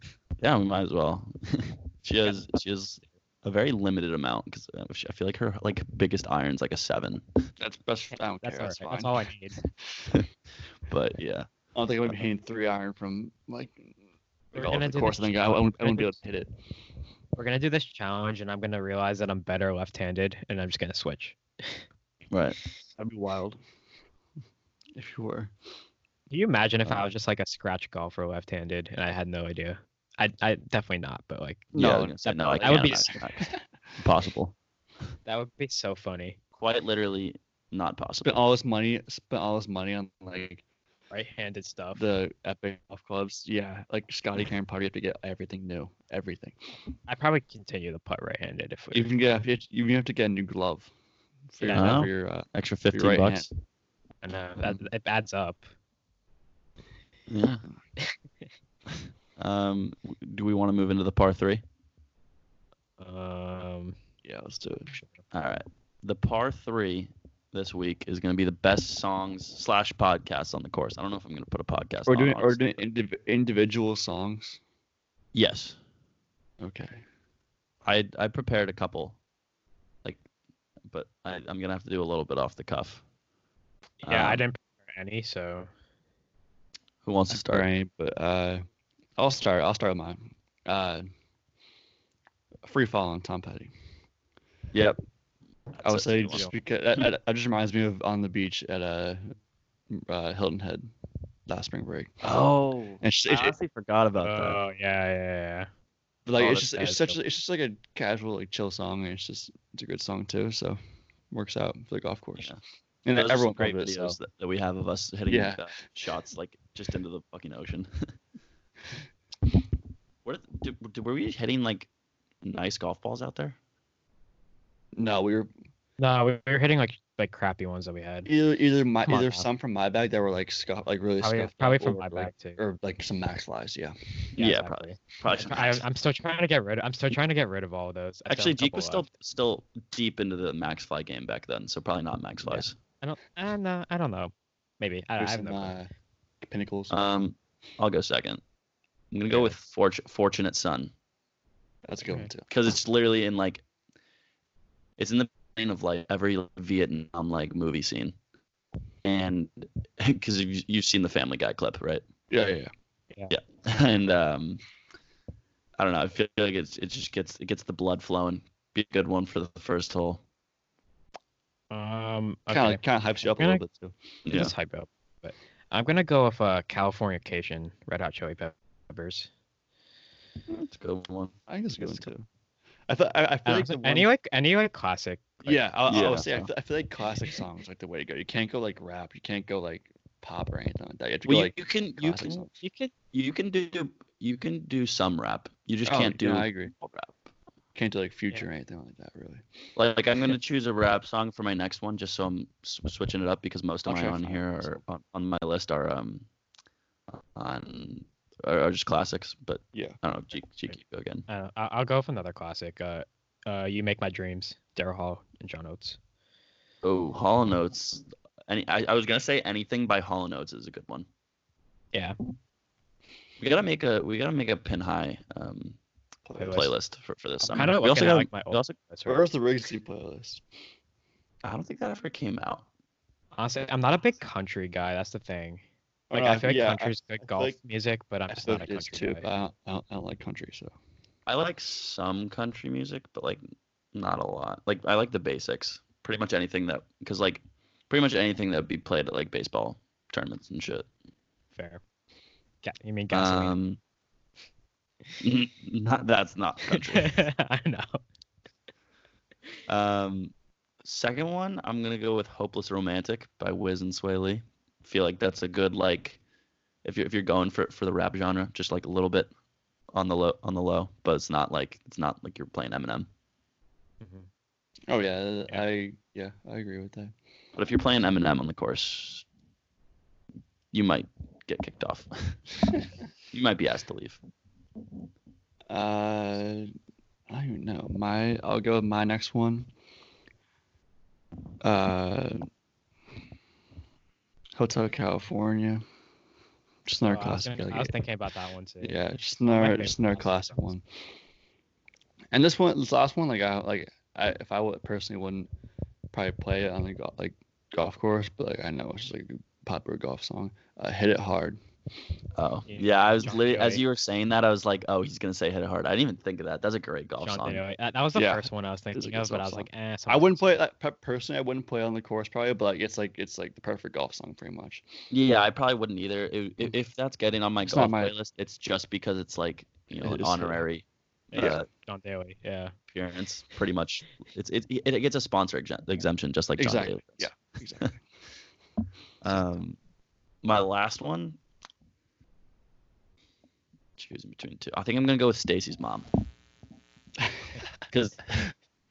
Yeah, we might as well. she has she has a very limited amount because I feel like her like biggest iron's like a seven. That's best. I don't That's care. all That's right. fine. That's all I need. But yeah, I don't think I would be hitting three iron from like, We're like all gonna over do the course. this I think I, I, wouldn't, I wouldn't challenge. be able to hit it. We're gonna do this challenge, and I'm gonna realize that I'm better left-handed, and I'm just gonna switch. right. That'd be wild. If you were, Can you imagine if I Uh, was just like a scratch golfer left-handed, and I had no idea? I I definitely not, but like Yeah, I No, was gonna say, no, that- I that would can't be imagine that. impossible. that would be so funny. Quite literally, not possible. spent all this money, spent all this money on like Right-handed stuff. the epic golf clubs. Yeah, like Scotty Karen Potter, you have to get everything new, everything. I probably continue to putt right-handed if You we. can get you you have to get a new glove for your, Yeah. for your uh, Extra your fifteen right bucks. I know that it adds up. Yeah. um, do we want to move into the par three? Um, yeah. Let's do it. All right. The par three this week is going to be the best songs slash podcasts on the course. I don't know if I'm going to put a podcast. We're on, doing we're honestly. doing indiv- individual songs. yes, Okay. I I prepared a couple, like, but I, I'm going to have to do a little bit off the cuff. yeah, I Um, didn't prepare any, so Who wants to All start? right, but uh, I'll start. I'll start with mine. Uh, free fall on Tom Petty. Yep. I would That's a say good one. just because that, that, that just reminds me of on the beach at uh, uh Hilton Head last spring break. Oh, And it's, I it's, honestly forgot oh about that. yeah, yeah, yeah. like Oh, that's it's just it's bad, such though. a, it's just like a casual like chill song and it's just it's a good song too so works out for the golf course Yeah. and Those are some everyone great loved it, so. videos that, that we have of us hitting Yeah. uh, shots like just into the fucking ocean. What did, did, were we hitting like nice golf balls out there? no we were No, we were hitting like like crappy ones that we had. either either my Come on either now. some from my bag that were like scuff like really Probably, scuffed probably up from or, my like- back too. or like some max lies yeah Yeah, probably. Probably. some- I, I'm still trying to get rid. Of, I'm still trying to get rid of all of those. I still Actually, have a Deke was couple still left. still deep into the Max Fly game back then, so probably not Max Yeah. Flies. I don't. I don't know. I don't know. Maybe. I, I there's have some no. clue. uh, pinnacles Um, I'll go second. I'm gonna go Okay. with Fort- Fortunate Son that's a good okay. one too because it's literally in like, it's in the vein of like every Vietnam like movie scene, and because you've, you've seen the Family Guy clip, right? yeah yeah, yeah. and um, I don't know. I feel like it's it just gets it gets the blood flowing. Be a good one for the first hole. Um, Kind okay. of kind of hypes you up a Can I- little bit too. It does hype up. But I'm gonna go with uh, Californication, Red Hot Chili Peppers. It's a good one. I think it's a good one That's too. I thought I, I Uh, feel like the one, Um, any like any like classic. like- yeah, I, I Yeah. was saying I feel, I feel like classic songs like the way to go. You can't go like rap. You can't go like pop or anything like that. You have to Well, go you, like you can you classic can songs. You could. you can do you can do some rap. You just Oh, can't do yeah, I agree. all rap. Can't do like future or anything like that really. Like, like I'm gonna choose a rap song for my next one, just so I'm s- switching it up because most of I'll mine try to on find here one, are so. on, on my list are um on are, are just classics. But Yeah. I don't know. G, G, G, go again. I don't know, I- I'll go with another classic. Uh, uh, you make my dreams. Daryl Hall and John Oates. Oh, Hall and Oates. Any, I, I was gonna say anything by Hall and Oates is a good one. Yeah. We gotta make a we gotta make a pin high um, Playlist. playlist for, for this I'm summer. kind of we also looking gotta, at like my we old. also, That's right. Where's the Regency playlist? I don't think that ever came out. Honestly, I'm not a big country guy. That's the thing. Like I feel like country's good Uh, feel golf like- music, but I'm I just feel not a like it is too. country guy. but I don't, I, don't, I don't like country, so I like some country music, but like not a lot. Like I like the basics. Pretty much anything that because like pretty much anything that would be played at like baseball tournaments and shit. Fair. Ga- you mean gasoline? Um, n- not that's not country. I know. um, second one, I'm gonna go with "Hopeless Romantic" by Wiz and Sway Lee. Feel like that's a good like if you're if you're going for for the rap genre, just like a little bit on the low on the low, but it's not like it's not like you're playing Eminem. Mhm. Oh yeah, Yeah. I yeah, I agree with that. But if you're playing Eminem on the course, you might get kicked off. you might be asked to leave. Uh, I don't even know. My I'll go with my next one. Uh, Hotel California. Just another Oh, I, was classic. gonna- like I was it- thinking about that one too. yeah, just my another favorite just another classic classic one. songs. And this one, this last one, like I like I if I would personally wouldn't probably play it on the go- like golf course, but like I know it's like a popular golf song. Uh, Hit it hard. Oh Yeah, yeah, I was John literally as Joey. you were saying that, I was like, oh, he's gonna say hit it hard. I didn't even think of that. That's a great golf Sean song. Diddy. That, that was the Yeah. first one I was It's a thinking good of, but I golf was song. like, eh. I someone wouldn't else. play like pe- personally. I wouldn't play on the course probably, but like it's like it's like the perfect golf song, pretty much. Yeah, I probably wouldn't either. If, if- if that's getting on my It's not golf my- playlist, it's just because it's like you know It an is uh, so- honorary Yeah. uh, John Daly. Yeah. appearance. Pretty much, it's it, it, it gets a sponsor exemp- exemption just like John exactly. Daly Yeah. does. Exactly. Um, my last one. Choosing between two. I think I'm gonna go with Stacy's mom because